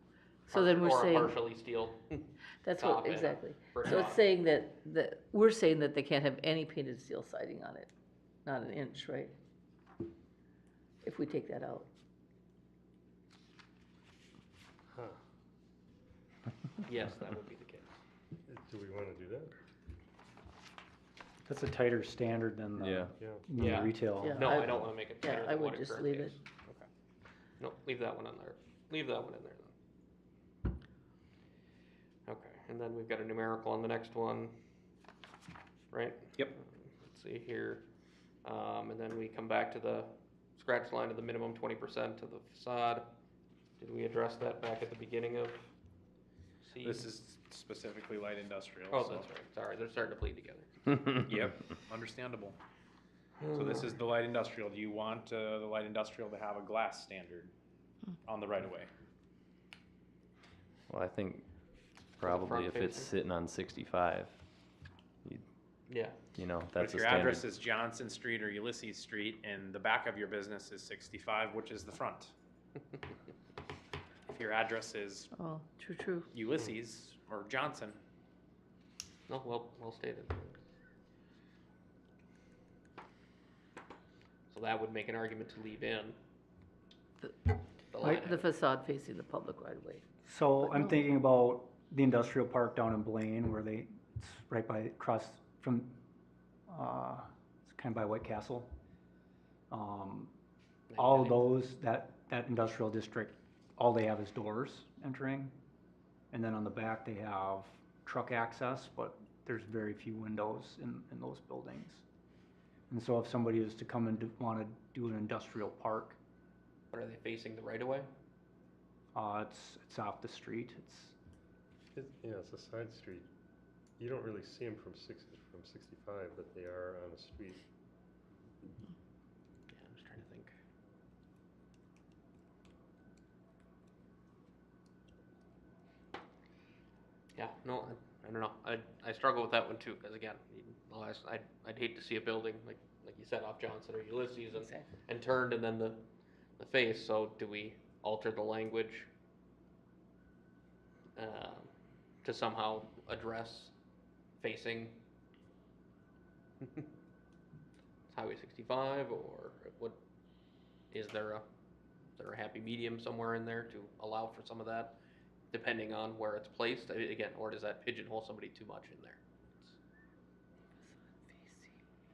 so then we're or a saying, partially steel. that's top what, and a exactly. brick So bottom. it's saying that, that, we're saying that they can't have any painted steel siding on it, not an inch, right? If we take that out. Yes, that would be the case. Do we wanna do that? That's a tighter standard than Yeah. the, Yeah. than the Yeah. retail. Yeah. No, I- I don't wanna make it yeah, better I than would what it just currently leave is. Okay. No, leave that one in there. Leave that one in there then. Okay, and then we've got a numerical on the next one, right? Yep. Let's see here. Um, and then we come back to the scratch line of the minimum twenty percent to the facade. Did we address that back at the beginning of C? this is specifically light industrial. Oh, so- that's right. Sorry, they're starting to bleed together. Yep, understandable. So this Hmm. is the light industrial. Do you want uh, the light industrial to have a glass standard on the right of way? Well, I think probably if it's front-facing? sitting on sixty-five, Yeah. you know, But that's if a your standard. address is Johnson Street or Ulysses Street and the back of your business is 65, which is the front? if your address is Oh, true, true. Ulysses or Johnson, No, well, well stated. So that would make an argument to leave in. The- The Right. line The item. facade facing the public right away. So But no. I'm thinking about the industrial park down in Blaine where they, it's right by, across from, uh, it's kind of by White Castle. Um, all of those, that, that industrial district, all they have is doors entering. And then on the back, they have truck access, but there's very few windows in, in those buildings. And so if somebody is to come and do- wanna do an industrial park, What are they facing, the right of way? uh, it's, it's off the street, it's, It, yeah, it's a side street. You don't really see them from six, from sixty-five, but they are on a street. Yeah, I'm just trying to think. Yeah, no, I, I don't know, I, I struggle with that one too, cause again, you- the last, I'd, I'd hate to see a building, like, like you said, off Johnson or Ulysses and and turned and then the, the face, so do we alter the language? Um, to somehow address facing? Highway sixty-five, or what, is there a, is there a happy medium somewhere in there to allow for some of that? Depending on where it's placed, I- again, or does that pigeonhole somebody too much in there?